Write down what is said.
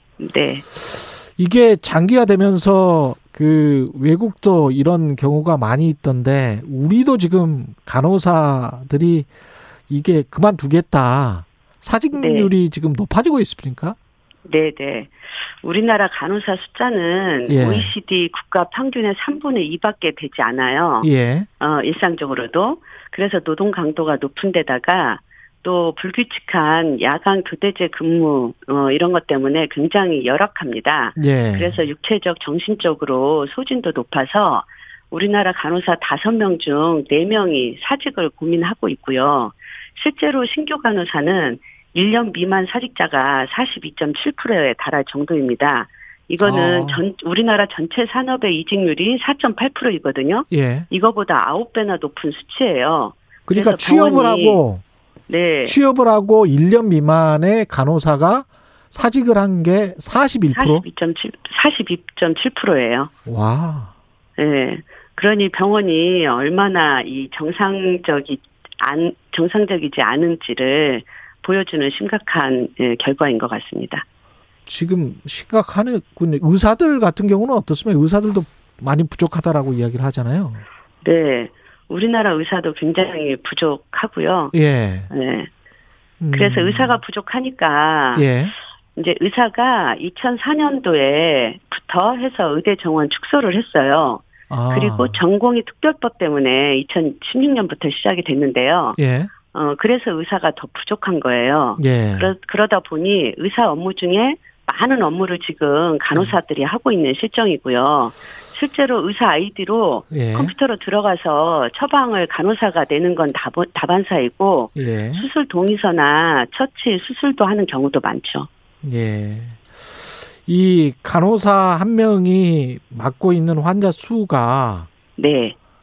네. 이게 장기화되면서 그 외국도 이런 경우가 많이 있던데 우리도 지금 간호사들이 이게 그만두겠다. 사직률이 네. 지금 높아지고 있습니까? 네네. 네. 우리나라 간호사 숫자는 예. OECD 국가 평균의 3분의 2밖에 되지 않아요. 예. 어, 일상적으로도. 그래서 노동 강도가 높은 데다가 또 불규칙한 야간 교대제 근무 어, 이런 것 때문에 굉장히 열악합니다. 예. 그래서 육체적 정신적으로 소진도 높아서 우리나라 간호사 5명 중 4명이 사직을 고민하고 있고요. 실제로 신규 간호사는 1년 미만 사직자가 42.7%에 달할 정도입니다. 이거는 어. 전 우리나라 전체 산업의 이직률이 4.8%이거든요. 예. 이거보다 9배나 높은 수치예요. 그러니까 취업을 하고 네. 취업을 하고 1년 미만의 간호사가 사직을 한 게 41%? 42.7 42.7%예요. 와. 네. 그러니 병원이 얼마나 이 정상적이 안 정상적이지 않은지를 보여주는 심각한 예, 결과인 것 같습니다. 지금 심각하군요. 의사들 같은 경우는 어떻습니까? 의사들도 많이 부족하다라고 이야기를 하잖아요. 네. 우리나라 의사도 굉장히 부족하고요. 예. 네. 음. 그래서 의사가 부족하니까 예. 이제 의사가 2004년도에부터 해서 의대 정원 축소를 했어요. 아. 그리고 전공의 특별법 때문에 2016년부터 시작이 됐는데요. 예. 어, 그래서 의사가 더 부족한 거예요. 예. 그러, 그러다 보니 의사 업무 중에 많은 업무를 지금 간호사들이 음. 하고 있는 실정이고요. 실제로 의사 아이디로 예. 컴퓨터로 들어가서 처방을 간호사가 내는 건 다반사이고 예. 수술 동의서나 처치 수술도 하는 경우도 많죠. 예. 이 간호사 한 명이 맡고 있는 환자 수가 네.